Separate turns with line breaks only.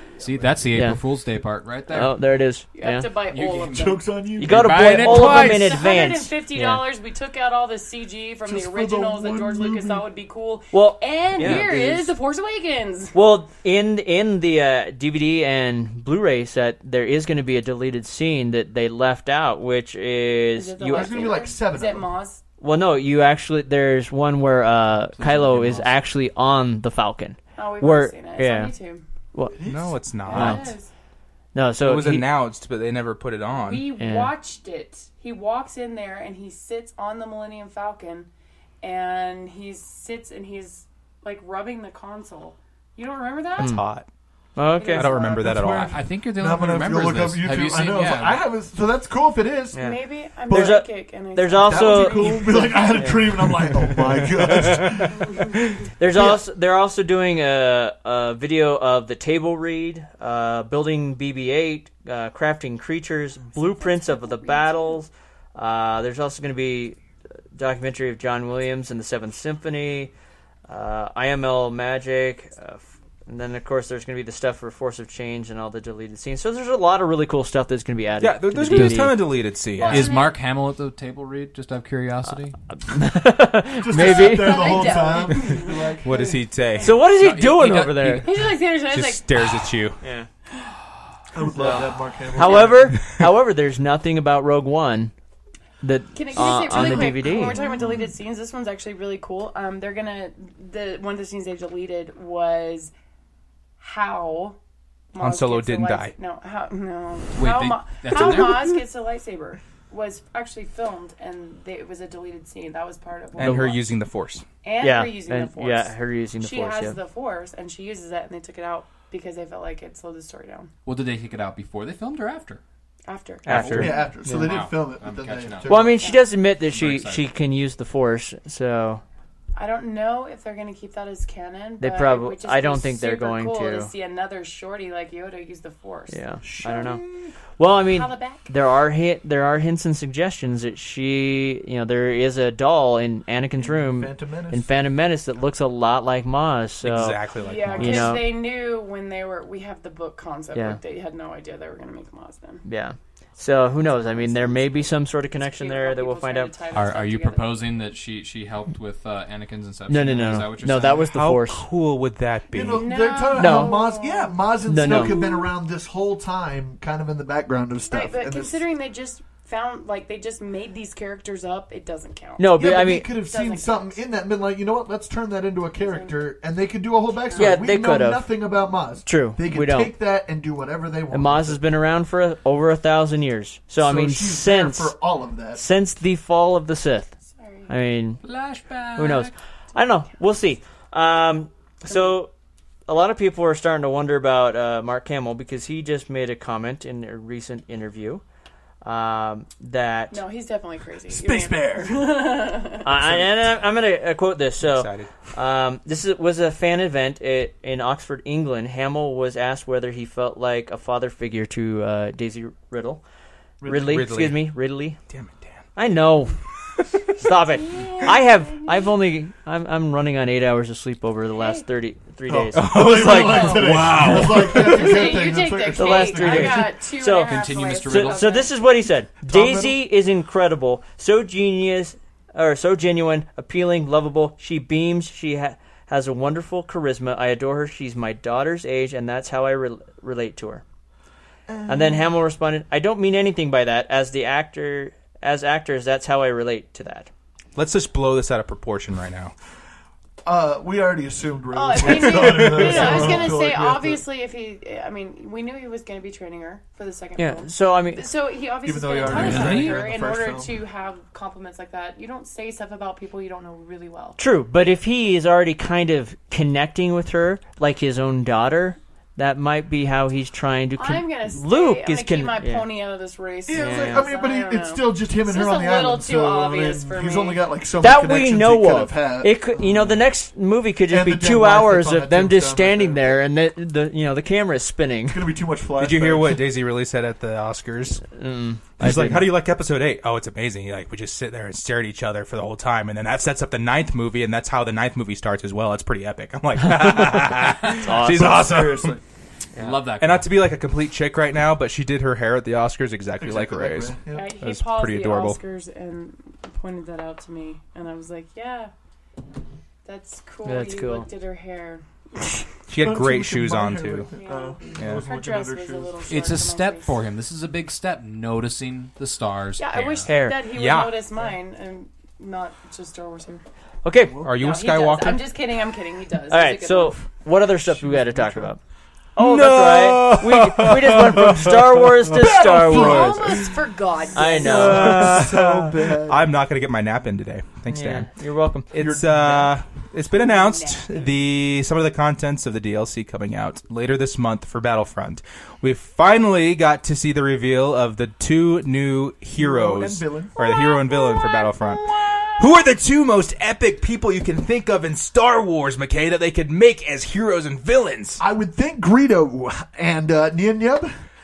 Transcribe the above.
See, that's the
Yeah.
April Fool's Day part right there.
oh there it is
you have
yeah.
to buy all of them.
jokes on you.
you got to
buying
buy
it
all of
twice.
them in
It's
advance
$150.
Yeah.
We took out all the CG from
Just
the
for the
originals that
one
George Lucas
movie.
thought would be cool.
Well,
and
yeah.
here is The Force Awakens.
Well, in in the uh, DVD and Blu-ray set, there is going to be a deleted scene that they left out, which
Is
is,
it the
you.
lightsaber?
gonna be like seven
Is it
of them.
Maz?
Well, no, you actually there's one where uh, Kylo is actually on the Falcon.
Oh, we've
Where-
already seen it. It's
yeah.
on YouTube.
No, it's not.
Yes.
No, so
It was
he- Hmm.
announced, but they never put it on.
We watched it. He walks in there and he sits on the Millennium Falcon, and he sits and he's like rubbing the console. You don't remember that?
Mm.
Hot.
okay.
I don't remember that at all.
I think you're the
I'm
only
gonna
one who
have to go
remembers
look up
this.
YouTube.
Have you seen?
I know.
yeah.
so I haven't. So that's cool if it is.
Yeah.
Maybe I'm
There's a-
psychic and I
There's
That would
also
be cool. Be like, I had a dream, and I'm like, oh my god.
There's also they're also doing a, a video of the table read, uh, building BB-8, uh, crafting creatures, blueprints of the battles. Uh, there's also going to be a documentary of John Williams and the Seventh Symphony, uh, IML Magic, uh, f- and then of course there's going to be the stuff for Force of Change and all the deleted scenes. So there's a lot of really cool stuff that's going to be added.
Yeah, there,
to
there's
the
gonna be a
DVD.
ton of deleted scenes.
Is Mark Hamill at the table read? Just out of curiosity.
Just
Maybe.
sit there the
I
whole
don't.
time. You're like,
What does he say?
So what is he
he-
doing
he do-
over there?
he-
He's like, Sanders, and I was
just
like,
stares at you.
I would love that Mark Hamill.
However, however, there's nothing about Rogue One that
Can I, can
uh,
I say really
on the
quick?
DVD.
When we're talking about deleted scenes, this one's actually really cool. Um, they're gonna the one of the scenes they deleted was how Maz
Han Solo
gets the
didn't
lights-
die.
No, how no
Wait,
how,
they-
Ma-
that's
how
in there?
Maz gets the lightsaber was actually filmed and they, it was a deleted scene. That was part of what
And her
was-
using the force.
and
yeah,
her using
and-
the force.
yeah, her using the
she
force.
has
yeah.
the force and she uses it, and they took it out because they felt like it slowed the story down.
Well, did they take it out before they filmed or after?
After
After.
Yeah, after. So they
Wow.
didn't film it, but
I'm
then
catching
they.
up.
took
Well, I
it.
mean, she does admit that she
excited.
she can use the force, so
I don't know if they're going to keep that as canon.
They
but
probab-
it would just
I
be
don't think they're
super
going
cool
to.
see another shorty like Yoda use the Force.
yeah, I don't know. Well, I mean,
Holla back.
there are hint there are hints and suggestions that she, you know, there is a doll in Anakin's room
Phantom Menace.
in Phantom Menace that looks a lot like Maz. So
Exactly like
Yeah,
Maz.
because
You know-
they knew when they were. We have the book concept.
Yeah.
Like they had no idea they were going to make Maz then.
yeah, so who knows? I mean, there may be some sort of connection
Cute
there
how
that we'll
people
find
try to
out.
tie this
Are,
stuff
are you
together.
proposing that she she helped with uh, Anakin's inception?
No, no,
Is
no,
that
no,
what you're
no.
saying?
That was the
How
force.
cool would that be?
You know, they're talking
No.
about Maz. Yeah, Maz and
No,
Snoke
no.
have been around this whole time, kind of in the background of stuff.
Right, but
and it's-
considering they just found like they just made these characters up, it doesn't count.
No,
Yeah,
but
but
I
they
mean,
could have
Doesn't
seen
count.
something in that and been like, you know what, let's turn that into a character, and they could do a whole backstory.
Yeah,
we
they
know
could've.
nothing about Maz.
True,
They could
we don't.
take that and do whatever they want.
and Maz has been around for a, over a thousand years. So, I
So
mean,
she's there
since
for all of that.
since the fall of the Sith. I mean,
flashback.
Who knows? I don't know. We'll see. Um, so, a lot of people are starting to wonder about uh, Mark Hamill because he just made a comment in a recent interview um, that.
no, he's definitely crazy.
Space Bear.
I, I- and I, I'm going to quote this. So,
Excited.
um, this is, was a fan event i in Oxford, England. Hamill was asked whether he felt like a father figure to uh, Daisy Riddle. Ridley,
Ridley.
excuse me, Ridley.
Damn it, Dan.
I know. Stop it. I have. I've only. I'm. I'm running on eight hours of sleep over the last thirty three days.
I was like, wow. that's a good
Hey,
thing.
you take the,
That's what-
cake.
The last three
I
days.
got two
So-
and a half
Continue,
left.
So,
Mr. Riddle.
so this is what he said. Daisy
Riddle?
is incredible. So genius, or so genuine, appealing, lovable. She beams. She ha- has a wonderful charisma. I adore her. She's my daughter's age, and that's how I rel relate to her. and then Hamill responded, "I don't mean anything by that. As the actor, as actors, that's how I relate to that."
Let's just blow this out of proportion right now.
Uh, we already assumed Ray
Oh,
was
if we
going
knew,
to
I was gonna say, obviously, if he, I mean, we knew he was gonna be training her for the second
Yeah.
film.
So I mean,
So he obviously
Even though he
spent a ton
already
of time
did
with
it
her
in the
in
first
order
film.
to have compliments like that. You don't say stuff about people you don't know really well.
True, but if he is already kind of connecting with her like his own daughter, that might be how he's trying to. Con-
I'm gonna stay,
Luke
I'm
is
gonna keep
con-
my
yeah.
pony out of this race.
Yeah, it's
because
like, I mean, but
don't
he, it's
know.
still just him and
It's
her
just
on
a
the
little
island.
too
so,
obvious
I mean,
for
he's
me.
only got like so many
That we
connections
know
he could
of.
have had.
It could, you know, the next movie could just
And
be
the
two
dead wife
hours
that's
of
on that
them just
tombstone right
standing there,
there.
and the, the you know the camera is spinning.
It's gonna be too much flashback.
Did you hear what Daisy really said at the Oscars?
Mm,
He's like,
didn't.
"How do you like episode 8? Oh, it's amazing. Like we just sit there and stare at each other for the whole time, and then that sets up the ninth movie, and that's how the ninth movie starts as well. It's pretty epic. I'm like, she's awesome.
Seriously,
Love that.
And not to be like a complete chick right now, but she did her hair at the Oscars exactly, like Ray's.
Yeah.
Right, he
That's
paused
pretty
the
adorable.
Oscars and pointed that out to me, and I was like, "Yeah, that's cool."
That's
you
cool.
looked at her hair.
She had
Don't you
great
look at
shoes
my
on
hair
too.
like that?
Yeah.
Oh, I
Yeah.
wasn't
Her
looking at
dress was a
shoes.
little. Short
it's a
for my
step
face.
for him. This is a big step. Noticing the stars.
Yeah, I
Hair.
wish
Hair.
that he would
Yeah.
notice mine and not just Star Wars hair.
Okay,
Are you
No,
a
he does.
Skywalker?
I'm just kidding. I'm kidding. He does.
all right. So what other stuff we got to talk about? Oh, that's right. We, we just went from Star Wars to Star
You
Wars.
almost forgot.
I
this.
Uh,
know.
so bad.
Uh, I'm not gonna get my nap in today. Thanks,
Yeah,
Dan.
you're welcome.
It's uh, it's been announced the some of the contents of the DLC coming out later this month for Battlefront. We finally got to see the reveal of the two new heroes,
Hero and villain.
or the hero and villain for Battlefront. Who are the two most epic people you can think of in Star Wars, McKay, that they could make as heroes and villains?
I would think Greedo and uh, Nyan Yub.